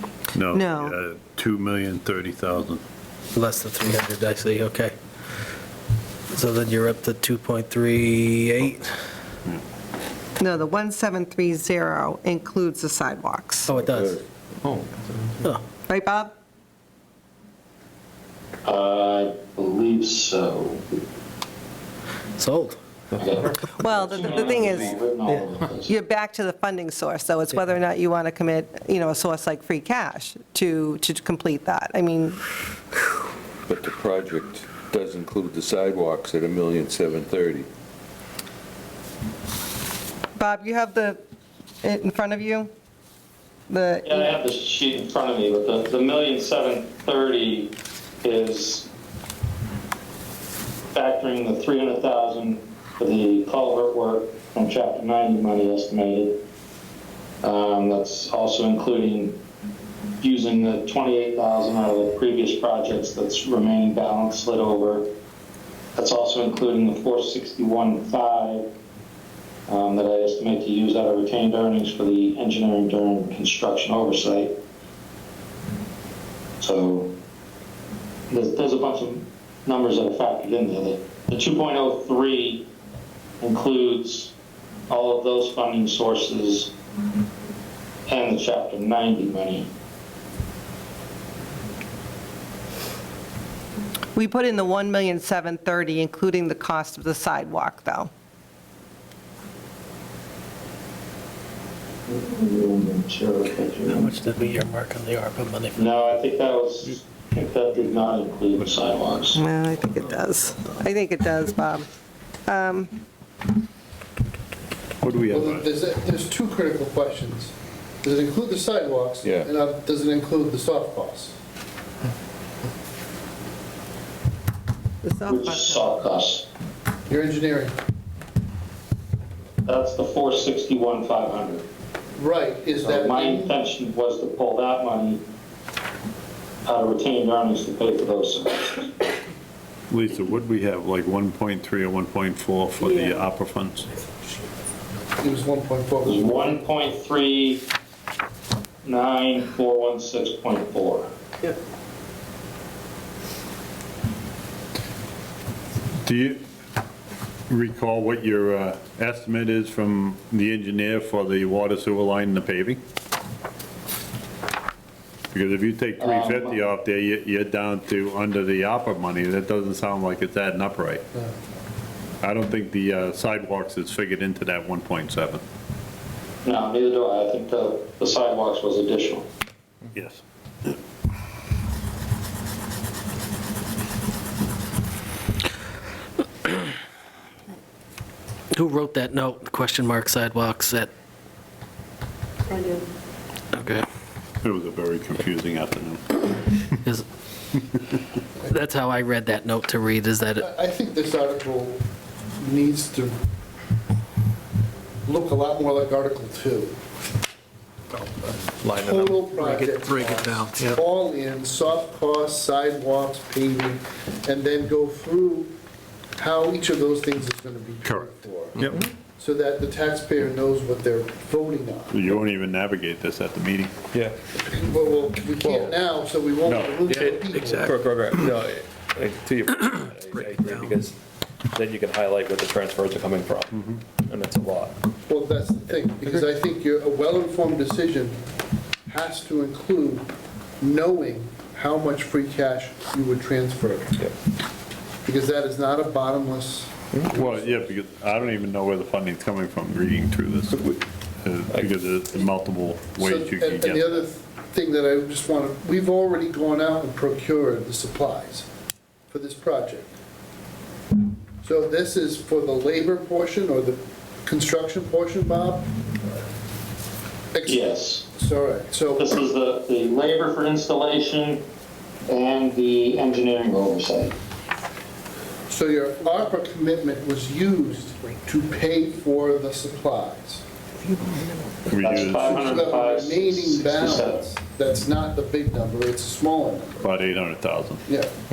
No. No. Two million thirty thousand. less than 300, I see, okay. So then you're up to 2.38. No, the 1730 includes the sidewalks. Oh, it does. Oh. Right, Bob? I believe so. Sold. Well, the, the thing is, is. you're back to the funding source, though. It's whether or not you want to commit, you know, a source like free cash to, to complete that. I mean, But the project does include the sidewalks at a million seven thirty. Bob, you have the, it in front of you? Yeah, I The, have the sheet in front of me, but the, the million seven thirty is factoring the three hundred thousand for the culvert work from chapter ninety money estimated. Um, that's also including using the twenty-eight thousand out of the previous projects that's remaining balance slid over. That's also including the four sixty-one five um, that I estimate to use out of retained earnings for the engineering during construction oversight. So there's, there's a bunch of numbers that are factored in there. The- The 2.03 includes all of those funding sources and the chapter 90 money. we put in the 1,730, including the cost of the sidewalk, though. How much did we earmark on the ARPA money? No, I think that was, I think that did not include the sidewalks. Well, I think it does. I think it does, Bob. What do we Well, there's, there's two critical questions. Does it include the sidewalks? Yeah. And uh, does it include the soft costs? The Which softball- soft costs. Your engineering, That's the 461, 500. right, is So that, my intention was to pull that money out of retained earnings to pay for those services. Lisa, what do we have, like 1.3 or 1.4 for the Yeah. opera funds? it was 1.4, It was 1.39416.4. Do you recall what your uh, estimate is from the engineer for the water sewer line and the paving? Because if you take Um, 350 off there, you- you're down to under the opera money, that doesn't sound like it's adding up right. No. I don't think the uh, sidewalks is figured into that 1.7. No, neither do I. I think the the sidewalks was additional. Yes. Who wrote that note, question mark sidewalks at? I did. Okay. It was a very confusing afternoon. Is- That's how I read that note to read, is that, it- I I think this article needs to look a lot more like Article 2. Line it Total up. Break it- project Break it down, costs, yeah. All in, soft costs, sidewalks, paving, and then go through how each of those things is going to be paid Correct. for. Yep. So that the taxpayer knows what they're voting on. You won't even navigate this at the meeting. Yeah. Well, well, we can't now, so we won't No. lose the people. Exactly. Correct, correct, no, I- I- to your, I I Break it agree, down. because then you can highlight where the transfers are coming from, and it's a lot. Well, that's the thing, because I think your, a well-informed decision has to include knowing how much free cash you would transfer, Yep. because that is not a bottomless, Well, yeah, because I don't even know where the funding's coming from reading through this, uh, because there's multiple So, ways you And can and the get. other thing that I just want to, we've already gone out and procured the supplies for this project. So this is for the labor portion or the construction portion, Bob? Ex- Yes. It's all right, so. This is the the labor for installation and the engineering oversight. So your ARPA commitment was used to pay for the supplies. We That's use So 500. the remaining balance, that's not the big number, it's a smaller number, about 800,000. yeah.